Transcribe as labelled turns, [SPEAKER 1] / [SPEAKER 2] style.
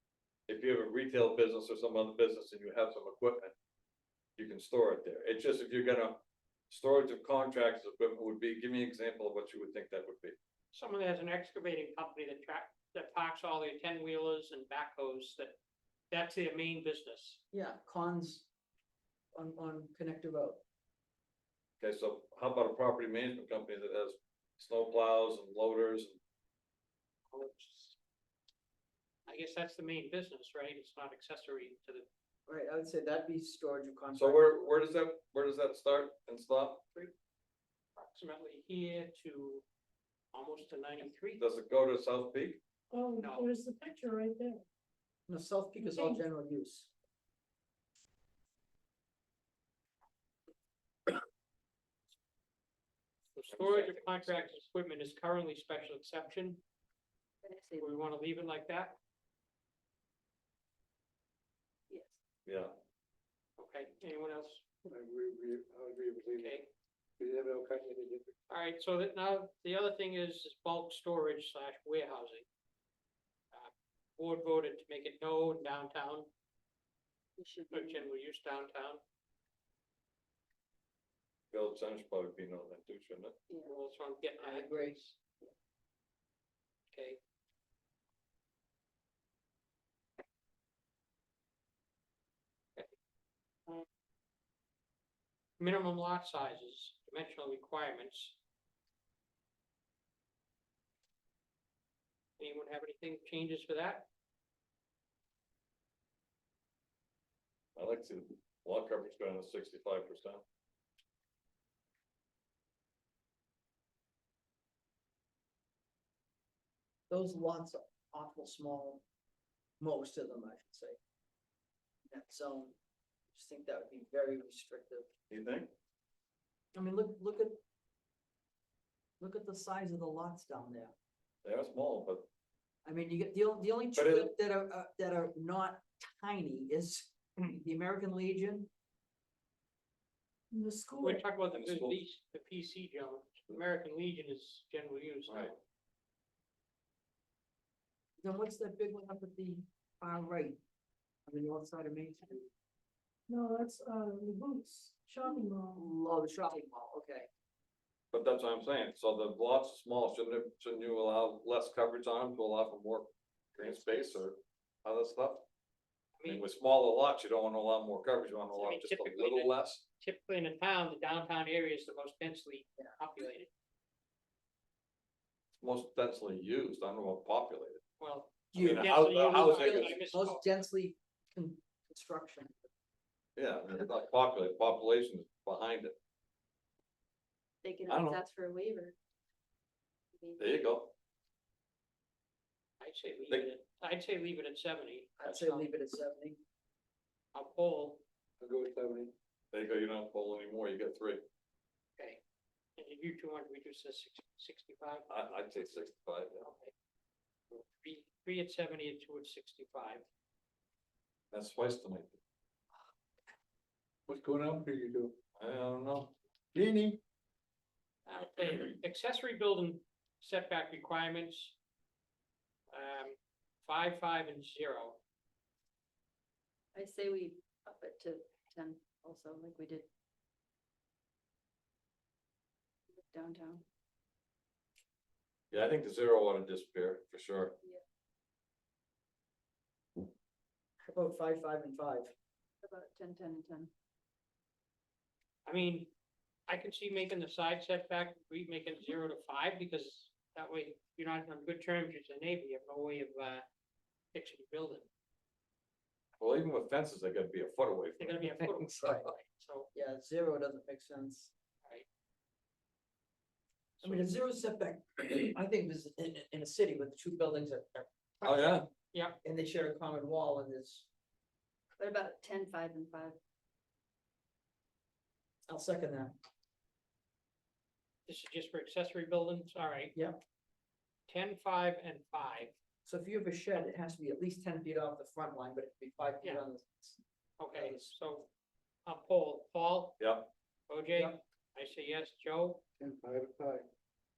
[SPEAKER 1] if you have a retail business or some other business and you have some equipment, you can store it there. It's just if you're gonna, storage of contracts equipment would be, give me an example of what you would think that would be.
[SPEAKER 2] Someone that has an excavating company that track, that parks all their ten wheelers and backhoes, that, that's their main business.
[SPEAKER 3] yeah, cons on, on Connector Road.
[SPEAKER 1] Okay, so how about a property management company that has snow plows and loaders?
[SPEAKER 2] I guess that's the main business, right? It's not accessory to the,
[SPEAKER 3] Right, I would say that'd be storage of contract.
[SPEAKER 1] So where, where does that, where does that start and stop?
[SPEAKER 2] approximately here to almost to ninety-three.
[SPEAKER 1] Does it go to South Peak?
[SPEAKER 4] Oh,
[SPEAKER 2] No.
[SPEAKER 4] there's the picture right there.
[SPEAKER 3] No, South Peak is all
[SPEAKER 4] Okay.
[SPEAKER 3] general use.
[SPEAKER 2] The storage of contract equipment is currently special exception. Do we wanna leave it like that?
[SPEAKER 1] Yeah.
[SPEAKER 2] Okay, anyone else?
[SPEAKER 5] I agree with you, I agree with you.
[SPEAKER 2] Okay,
[SPEAKER 5] We have no kind of different-
[SPEAKER 2] all right, so that now, the other thing is is bulk storage slash warehousing. Uh, Board voted to make it no downtown, but general use downtown,
[SPEAKER 1] Village Center's probably be known that too, shouldn't it?
[SPEAKER 2] well, that's what I'm getting
[SPEAKER 3] I
[SPEAKER 2] at,
[SPEAKER 3] agree.
[SPEAKER 2] okay? Okay. Um, Minimum lot sizes, dimensional requirements. Anyone have anything changes for that?
[SPEAKER 1] I like to, see the lot coverage going to sixty-five percent.
[SPEAKER 3] Those lots are awful small, most of them, I should say. That zone, I just think that would be very restrictive.
[SPEAKER 1] You think?
[SPEAKER 3] I mean, look, look at. Look at the size of the lots down there.
[SPEAKER 1] They are small, but
[SPEAKER 3] I mean, you get, the only, the only two
[SPEAKER 1] But it-
[SPEAKER 3] that are, uh, that are not tiny is the American Legion.
[SPEAKER 4] The school.
[SPEAKER 2] We're talking about the
[SPEAKER 1] And the schools.
[SPEAKER 2] PC, the PC, Joe, American Legion is general use. now.
[SPEAKER 1] Right.
[SPEAKER 3] Then what's that big one up at the far right? On the north side of Main Street?
[SPEAKER 4] No, that's, uh, the boots, shopping mall.
[SPEAKER 3] Oh, the shopping mall, okay.
[SPEAKER 1] But that's what I'm saying, so the lots are small, shouldn't it, shouldn't you allow less coverage on them to allow for more green space or other stuff?
[SPEAKER 2] I
[SPEAKER 1] I mean,
[SPEAKER 2] mean,
[SPEAKER 1] with smaller lots, you don't wanna allow more coverage, you wanna
[SPEAKER 2] I
[SPEAKER 1] allow
[SPEAKER 2] mean,
[SPEAKER 1] just a
[SPEAKER 2] typically the-
[SPEAKER 1] little less.
[SPEAKER 2] typically in a town, the downtown area is the most densely populated,
[SPEAKER 1] Most densely used, I don't know what populated.
[SPEAKER 2] well.
[SPEAKER 1] I mean,
[SPEAKER 2] densely
[SPEAKER 1] a house- a
[SPEAKER 2] used,
[SPEAKER 1] house
[SPEAKER 2] I-
[SPEAKER 1] is-
[SPEAKER 2] I misspoke.
[SPEAKER 3] Most densely con- construction.
[SPEAKER 1] Yeah, I mean, it's not populated, population is behind it,
[SPEAKER 6] They can
[SPEAKER 1] I don't know.
[SPEAKER 6] always ask for a waiver. I mean,
[SPEAKER 1] there you go.
[SPEAKER 2] I'd say leave it, at- I'd say leave it at seventy.
[SPEAKER 3] I'd say leave it at seventy.
[SPEAKER 2] I'll poll,
[SPEAKER 5] I'll go with seventy.
[SPEAKER 1] There you go, you don't have to poll anymore, you got three,
[SPEAKER 2] okay, and if you two want to reduce this sixty-five,
[SPEAKER 1] I, I'd say sixty-five, yeah.
[SPEAKER 2] okay. Three, three at seventy and two at sixty-five,
[SPEAKER 1] that's twice the length.
[SPEAKER 5] What's going on here, you do?
[SPEAKER 1] I don't know,
[SPEAKER 5] Jeannie?
[SPEAKER 2] Okay, Uh, accessory building setback requirements. Um, five, five and zero.
[SPEAKER 6] I say we up it to ten also, like we did. Downtown,
[SPEAKER 1] yeah, I think the zero ought to disappear, for sure.
[SPEAKER 3] How About five, five and five.
[SPEAKER 6] about ten, ten and ten.
[SPEAKER 2] I mean, I can see making the side setback, we make it zero to five, because that way you're not on good terms with the neighbor, you have no way of, uh, fixing the building.
[SPEAKER 1] Well, even with fences, they gotta be a foot away
[SPEAKER 2] They're
[SPEAKER 1] from it.
[SPEAKER 2] gonna be a foot away,
[SPEAKER 3] Right.
[SPEAKER 2] so,
[SPEAKER 3] Yeah, zero doesn't make sense.
[SPEAKER 2] right,
[SPEAKER 3] I mean, a zero setback, I think is in, in a city with two buildings that, are-
[SPEAKER 1] Oh, yeah,
[SPEAKER 3] and they share a common wall and it's,
[SPEAKER 6] What about ten, five and five?
[SPEAKER 3] I'll second that.
[SPEAKER 2] this is just for accessory buildings, all right.
[SPEAKER 3] Yep.
[SPEAKER 2] Ten, five, and five,
[SPEAKER 3] So if you have a shed, it has to be at least ten feet off the front line, but it could be five feet
[SPEAKER 2] Yeah.
[SPEAKER 3] on the.
[SPEAKER 2] okay,
[SPEAKER 3] Yes.
[SPEAKER 2] so, I'll poll, Paul?
[SPEAKER 1] Yep.
[SPEAKER 2] OJ,
[SPEAKER 3] Yep.
[SPEAKER 2] I say yes, Joe?
[SPEAKER 5] Ten, five, five.